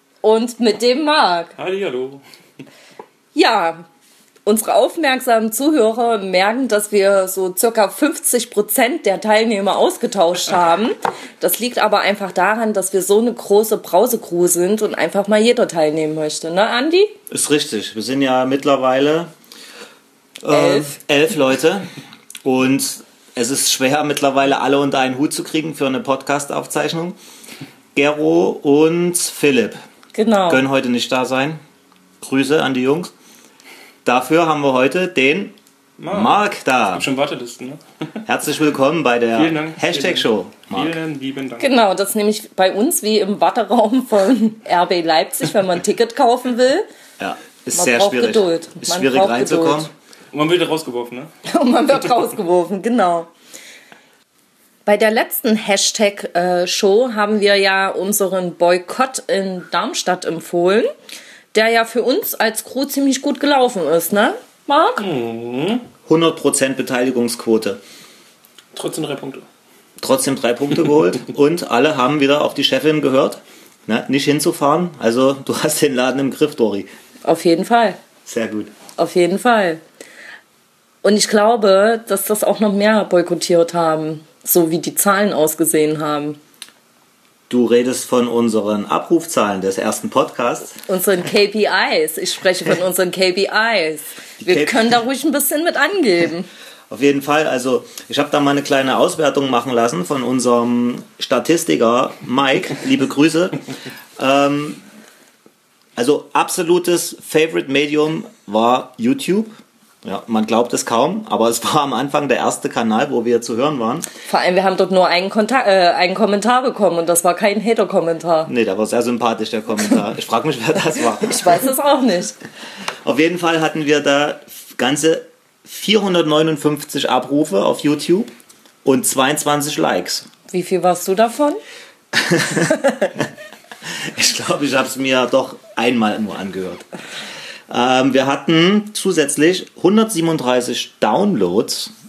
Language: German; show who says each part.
Speaker 1: und mit dem Marc.
Speaker 2: Hallo.
Speaker 1: Ja, unsere aufmerksamen Zuhörer merken, dass wir so circa 50 Prozent der Teilnehmer ausgetauscht haben. Das liegt aber einfach daran, dass wir so eine große Brause-Crew sind und einfach mal jeder teilnehmen möchte. Ne, Andi?
Speaker 3: Ist richtig. Wir sind ja mittlerweile äh,
Speaker 1: Elf.
Speaker 3: elf Leute und es ist schwer, mittlerweile alle unter einen Hut zu kriegen für eine Podcast-Aufzeichnung. Gero und Philipp
Speaker 1: Genau.
Speaker 3: können heute nicht da sein. Grüße an die Jungs. Dafür haben wir heute den
Speaker 2: Marc.
Speaker 3: Marc da.
Speaker 2: Hab schon Wartelisten, ne?
Speaker 3: Herzlich willkommen bei der
Speaker 2: Vielen Dank.
Speaker 3: Hashtag-Show. Marc.
Speaker 2: Vielen lieben Dank.
Speaker 1: Genau, das ist nämlich bei uns wie im Warteraum von RB Leipzig, wenn man ein Ticket kaufen will.
Speaker 3: Ja, ist
Speaker 1: Man
Speaker 3: sehr
Speaker 1: braucht
Speaker 3: schwierig.
Speaker 1: Geduld.
Speaker 3: Ist
Speaker 1: Man
Speaker 3: schwierig
Speaker 1: braucht
Speaker 3: reinzukommen.
Speaker 1: Geduld.
Speaker 2: Und man wird rausgeworfen, ne?
Speaker 1: Und man wird rausgeworfen, genau. Bei der letzten Hashtag-Show haben wir ja unseren Boykott in Darmstadt empfohlen, der ja für uns als Crew ziemlich gut gelaufen ist, ne, Marc?
Speaker 3: 100% Beteiligungsquote.
Speaker 2: Trotzdem drei Punkte.
Speaker 3: trotzdem drei Punkte geholt und alle haben wieder auf die Chefin gehört, ne, nicht hinzufahren. Also du hast den Laden im Griff, Dori.
Speaker 1: Auf jeden Fall,
Speaker 3: Sehr gut.
Speaker 1: auf jeden Fall. Und ich glaube, dass das auch noch mehr boykottiert haben, so wie die Zahlen ausgesehen haben.
Speaker 3: Du redest von unseren Abrufzahlen des ersten Podcasts.
Speaker 1: Unseren KPIs. Ich spreche von unseren KPIs. Wir
Speaker 3: K-
Speaker 1: können da ruhig ein bisschen mit angeben.
Speaker 3: Auf jeden Fall, also ich habe da mal eine kleine Auswertung machen lassen von unserem Statistiker Mike. Liebe Grüße. Ähm, also absolutes Favorite Medium war YouTube. Ja, man glaubt es kaum, aber es war am Anfang der erste Kanal, wo wir zu hören waren.
Speaker 1: Vor allem, wir haben dort nur einen, Konta äh, einen Kommentar bekommen und das war kein Hater-Kommentar.
Speaker 3: Nee, da war sehr sympathisch der Kommentar. Ich frage mich, wer das war.
Speaker 1: Ich weiß es auch nicht.
Speaker 3: Auf jeden Fall hatten wir da ganze 459 Abrufe auf YouTube und 22 Likes.
Speaker 1: Wie viel warst du davon?
Speaker 3: Ich glaube, ich habe es mir doch einmal nur angehört. Ähm, wir hatten zusätzlich 137 Downloads